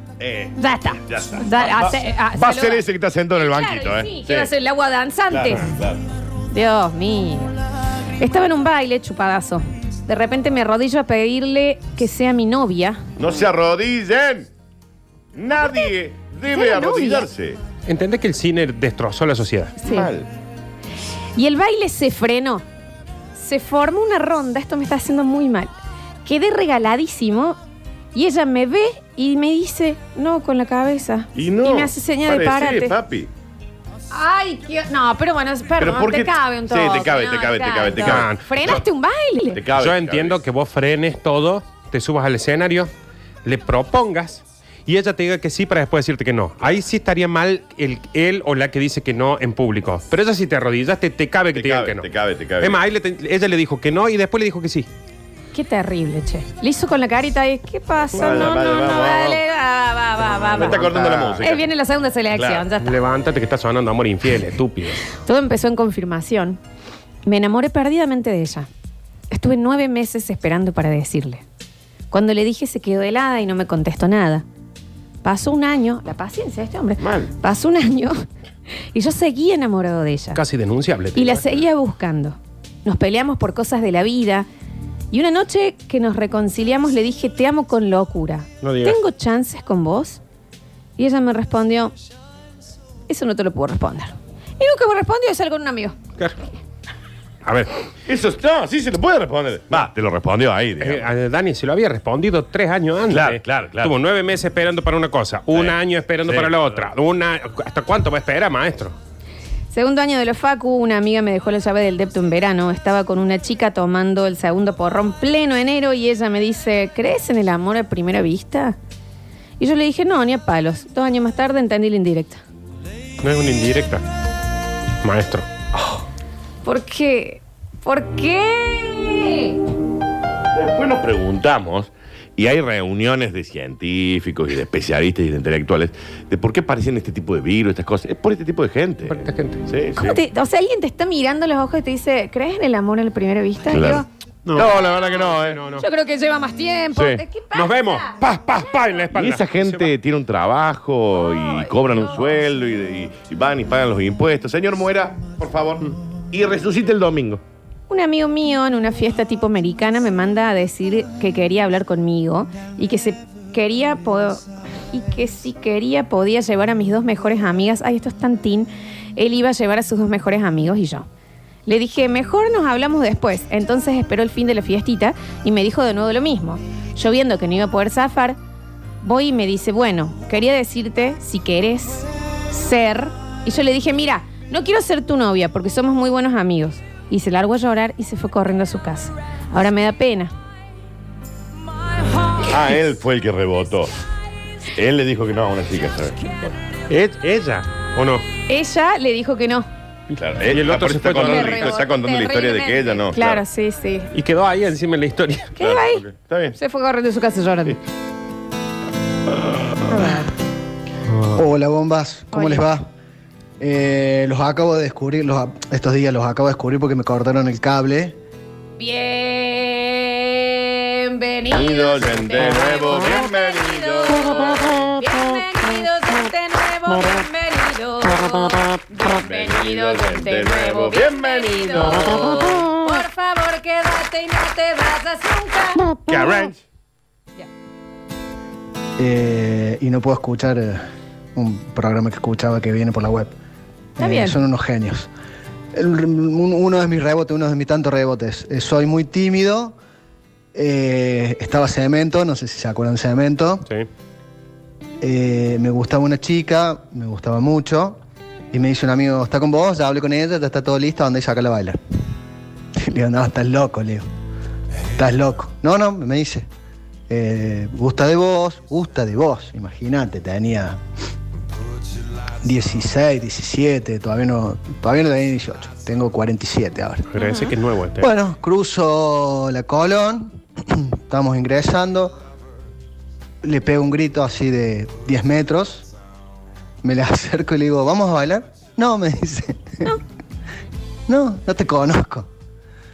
Eh, ya está. ya está. Da- va, hace- ah, va a saluda. ser ese que está sentado en el banquito, Claro, y ¿eh? Sí, quiero hacer el agua danzante. Claro, claro. Dios mío. Estaba en un baile chupadazo. De repente me arrodillo a pedirle que sea mi novia. No se arrodillen. Nadie debe novia. arrodillarse. ¿Entendés que el cine destrozó la sociedad? Sí. Mal. Y el baile se frenó. Se formó una ronda, esto me está haciendo muy mal. Quedé regaladísimo y ella me ve y me dice, no, con la cabeza. Y no. me hace señal de parate. parecé, papi. Ay, qué... No, pero bueno, perdón, ¿por te qué- cabe un Sí, toque. te cabe, no, te cabe, te cabe, te tanto. cabe. Frenaste un baile. Te cabe, Yo te entiendo cabe. que vos frenes todo, te subas al escenario, le propongas y ella te diga que sí para después decirte que no. Ahí sí estaría mal el, él o la que dice que no en público. Pero ella si te arrodillaste, te cabe que Te te, digan cabe, que no. te cabe, te cabe. Es más, ahí le te- ella le dijo que no y después le dijo que sí. Qué terrible, che. Le hizo con la carita y ¿qué pasa? Vale, no, vale, no, vamos, no, vamos. dale, va, va, va, va, Me va. está cortando la Ah. música. Eh, viene la segunda selección, Claro. ya está. Levántate que está sonando amor infiel, estúpido. Todo empezó en confirmación. Me enamoré perdidamente de ella. Estuve nueve meses esperando para decirle. Cuando le dije se quedó helada y no me contestó nada. Pasó un año, la paciencia de este hombre. Mal. Pasó un año y yo seguía enamorado de ella. Casi denunciable. Y la seguía buscando. Nos peleamos por cosas de la vida. Y una noche que nos reconciliamos le dije, te amo con locura. No digas. ¿Tengo chances con vos? Y ella me respondió, eso no te lo puedo responder. Y nunca me respondió, es algo con un amigo. Claro. A ver. Eso está, sí se lo puede responder. Va, te lo respondió ahí. Eh, a Dani se lo había respondido tres años antes. Claro, claro, claro. Tuvo nueve meses esperando para una cosa, un año esperando Sí, para la otra. Una, ¿Hasta cuánto va a esperar, maestro? Segundo año de los Facu, una amiga me dejó la llave del depto en verano. Estaba con una chica tomando el segundo porrón pleno enero y ella me dice, ¿crees en el amor a primera vista? Y yo le dije, no, ni a palos. Dos años más tarde entendí la indirecta. No es una indirecta. Maestro. ¿Por qué? ¿Por qué? ah. Después nos preguntamos, y hay reuniones de científicos y de especialistas y de intelectuales, de por qué aparecen este tipo de virus, estas cosas. Es por este tipo de gente. Por esta gente. Sí, ¿Cómo sí. te- o sea, alguien te está mirando los ojos y te dice, ¿crees en el amor a la primera vista? Y Claro. No. la verdad que no, ¿eh? yo, yo creo que lleva más tiempo. Sí. ¿Qué Nos vemos. Paz, paz, paz en la espalda. Y esa gente tiene un trabajo y cobran un sueldo y, y- y van y pagan los impuestos. Señor, muera, por favor. Mm. Y resucite el domingo. Un amigo mío en una fiesta tipo americana me manda a decir que quería hablar conmigo y que se quería po- y que si quería podía llevar a mis dos mejores amigas. Ay, esto es tan teen. Él iba a llevar a sus dos mejores amigos y yo. Le dije, mejor nos hablamos después. Entonces esperó el fin de la fiestita y me dijo de nuevo lo mismo. Yo viendo que no iba a poder zafar, voy y me dice, bueno, quería decirte si querés ser. Y yo le dije, mira, no quiero ser tu novia porque somos muy buenos amigos. Y se largó a llorar y se fue corriendo a su casa. Ahora me da pena. Ah, él fue el que rebotó. Él le dijo que no a una chica, ¿sabes? ¿Es ella o no? Ella le dijo que no. Claro, Y el él- otro por eso se está fue contando, con- la- está contando la historia de que ella no. Claro, sí, sí. Y quedó ahí encima en la historia. ¿Qué hay? Está bien. Se fue corriendo a su casa llorando. Hola bombas, ¿cómo Hola. les va? Eh, los acabo de descubrir, los a- estos días los acabo de descubrir porque me cortaron el cable. Bienvenidos de nuevo, bienvenidos. Bienvenidos de nuevo, bienvenidos. Bienvenidos de nuevo, bienvenidos. Por favor, quédate y no te vayas nunca. Eh, y no puedo escuchar eh, un programa que escuchaba que viene por la web. Eh, Está bien. Son unos genios. El- un- uno de mis rebotes, uno de mis tantos rebotes. Eh, soy muy tímido. Eh, estaba Cemento, no sé si se acuerdan de Cemento. Sí. Eh, me gustaba una chica, me gustaba mucho. Y me dice un amigo, ¿está con vos? Ya hablé con ella, ya está todo listo, anda y saca la baila. Le digo, no, estás loco, Leo. Estás loco. No, no, me dice. eh, gusta de vos, gusta de vos. Imagínate, tenía 16, 17, todavía no, todavía no tenía 18. Tengo 47 ahora. Parece que es nuevo este. Bueno, cruzo la Colón, estamos ingresando, le pego un grito así de 10 metros, me le acerco y le digo, ¿vamos a bailar? No, me dice. No, no te conozco.